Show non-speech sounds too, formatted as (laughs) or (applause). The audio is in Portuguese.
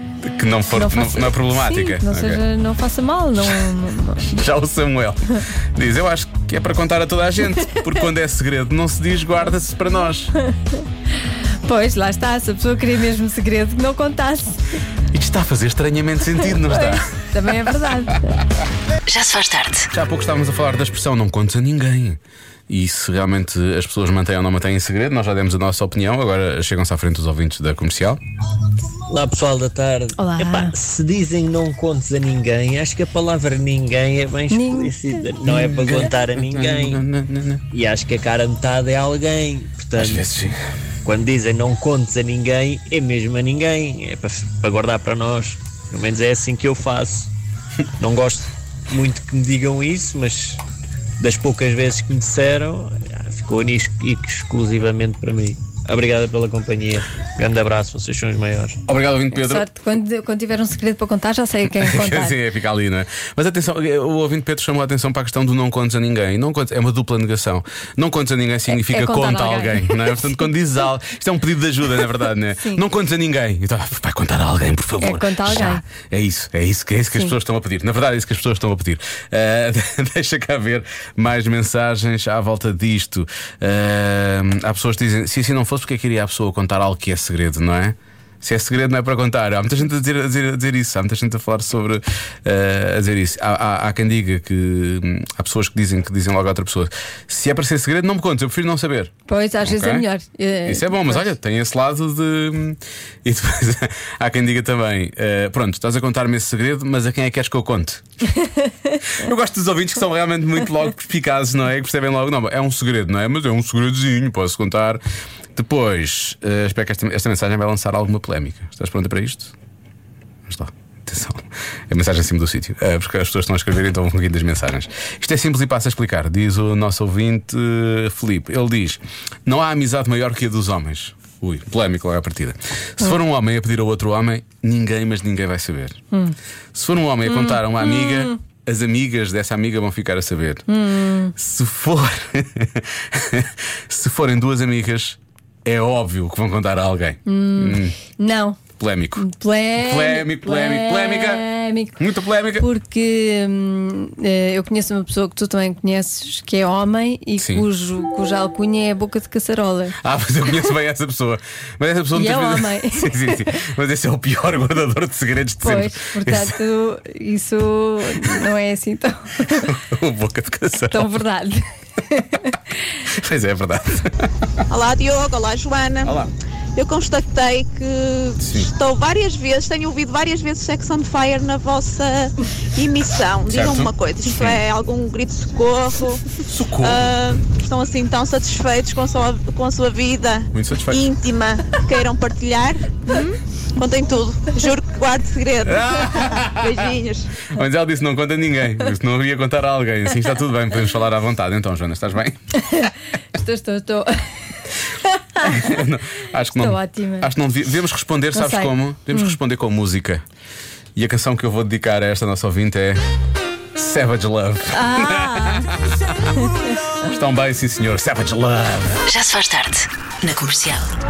que não for não, não, faça, não é problemática. Sim, que não, Ok. seja, não faça mal. Não, não- não- Já o Samuel diz: Eu acho que é para contar a toda a gente, porque quando é segredo não se diz, guarda-se para nós. Pois, lá está. Se a pessoa queria mesmo segredo, que não contasse. Isto está a fazer estranhamente sentido, não está? Também (laughs) é verdade. Já se faz tarde. Já há pouco estávamos a falar da expressão não contes a ninguém. E se realmente as pessoas mantêm ou não mantêm em segredo, nós já demos a nossa opinião, agora chegam-se à frente os ouvintes da comercial. Olá pessoal da tarde. Olá. Epá, se dizem não contes a ninguém, acho que a palavra ninguém é bem Ninguém. explícita. Não é para contar a ninguém. E acho que a cara metade é alguém. Às Portanto, vezes sim. quando dizem não contes a ninguém, é mesmo a ninguém. É para, para guardar para nós. Pelo menos é assim que eu faço. Não gosto muito que me digam isso, mas das poucas vezes que me disseram, ah, ficou nisso e exclusivamente para mim. Obrigado pela companhia. Grande abraço, vocês são os maiores. Obrigado, ouvinte Pedro. (laughs) Sorte, quando, quando tiver um segredo para contar, já sei a quem É contar. Sim, é, fica ali, não é? Mas atenção, o ouvinte Pedro chamou a atenção para a questão do não contes a ninguém. Não contes, é uma dupla negação. Não contes a ninguém significa é contar conta a alguém, alguém. não é? Portanto, quando dizes algo, isto é um pedido de ajuda, na verdade, não é? Sim. Não contes a ninguém. Então, ah, vai contar a alguém, por favor. É, conta a Já. alguém. É isso, é isso, que- é isso que as Sim. pessoas estão a pedir. Na verdade, é isso que as pessoas estão a pedir. Ah, (laughs) deixa cá ver mais mensagens à volta disto. Ah, há pessoas que dizem: se assim não fosse, porque é que iria a pessoa contar algo que é segredo, não é? Se é segredo, não é para contar. Há muita gente a dizer, a dizer, a dizer isso, há muita gente a falar sobre. eh, a dizer isso. Há, há- há quem diga que. hum, Há pessoas que dizem, que dizem logo a outra pessoa: se é para ser segredo, não me contes, eu prefiro não saber. Pois, às vezes é Ok? melhor. Eh, Isso é bom, mas pois. olha, tem esse lado de. hum, E depois (laughs) há quem diga também: eh, pronto, estás a contar-me esse segredo, mas a quem é que queres que eu conte? eu gosto dos ouvintes que são realmente muito logo perspicazes, não é? Que percebem logo, não, é um segredo, não é? Mas é um segredozinho, posso contar. Depois, eh, espero que esta, esta mensagem vai lançar alguma polémica. Estás pronta para isto? Vamos lá. Atenção. É a mensagem acima do sítio. Ah, porque as pessoas estão a escrever então e estão rindo das mensagens. Isto é simples e passa a explicar. Diz o nosso ouvinte eh, Felipe. Ele diz: Não há amizade maior que a dos homens. Ui, polémico logo à partida. Se for um homem a pedir a outro homem, ninguém, mas ninguém vai saber. Se for um homem a contar a uma amiga, as amigas dessa amiga vão ficar a saber. Se for. (laughs) Se forem duas amigas, é óbvio que vão contar a alguém. Não. Polémico. Plé- Polémico, polémico, polémica. polémico. Muita polémica. Porque hum, eh, eu conheço uma pessoa que tu também conheces, que é homem e Sim. cujo, cuja alcunha é boca de caçarola. (laughs) Ah, mas eu conheço bem essa pessoa. Mas essa pessoa muitas E é vezes- (laughs) sim, sim, sim. Mas esse é o pior guardador de segredos de Pois, sempre. portanto, isso não é assim tão, (laughs) Esse- é o boca de caçar. tão verdade. Pois é, é verdade. Olá Diogo, olá Joana. Olá. Eu constatei que Sim. estou várias vezes, tenho ouvido várias vezes Sex on Fire na vossa emissão. Certo. Digam-me uma coisa, isto é algum grito de socorro? Socorro. Ah, estão assim tão satisfeitos com a sua, com a sua vida Muito satisfeito. íntima? Queiram partilhar? Hum? Contem tudo. Juro que guardo (laughs) segredo. Beijinhos. Mas ela disse: não conta a ninguém. Isso não ia contar a alguém. Assim está tudo bem, podemos falar à vontade. Então, Joana, estás bem? Estou, estou, estou. Não, acho que não. Estou ótima. Acho que não devia- devemos responder, sabes sei. Hum. como? Devemos responder com música. E a canção que eu vou dedicar a esta nossa ouvinte é Savage Love. Ah. (laughs) Estão bem, sim senhor. Savage Love. Já se faz tarde. Na comercial.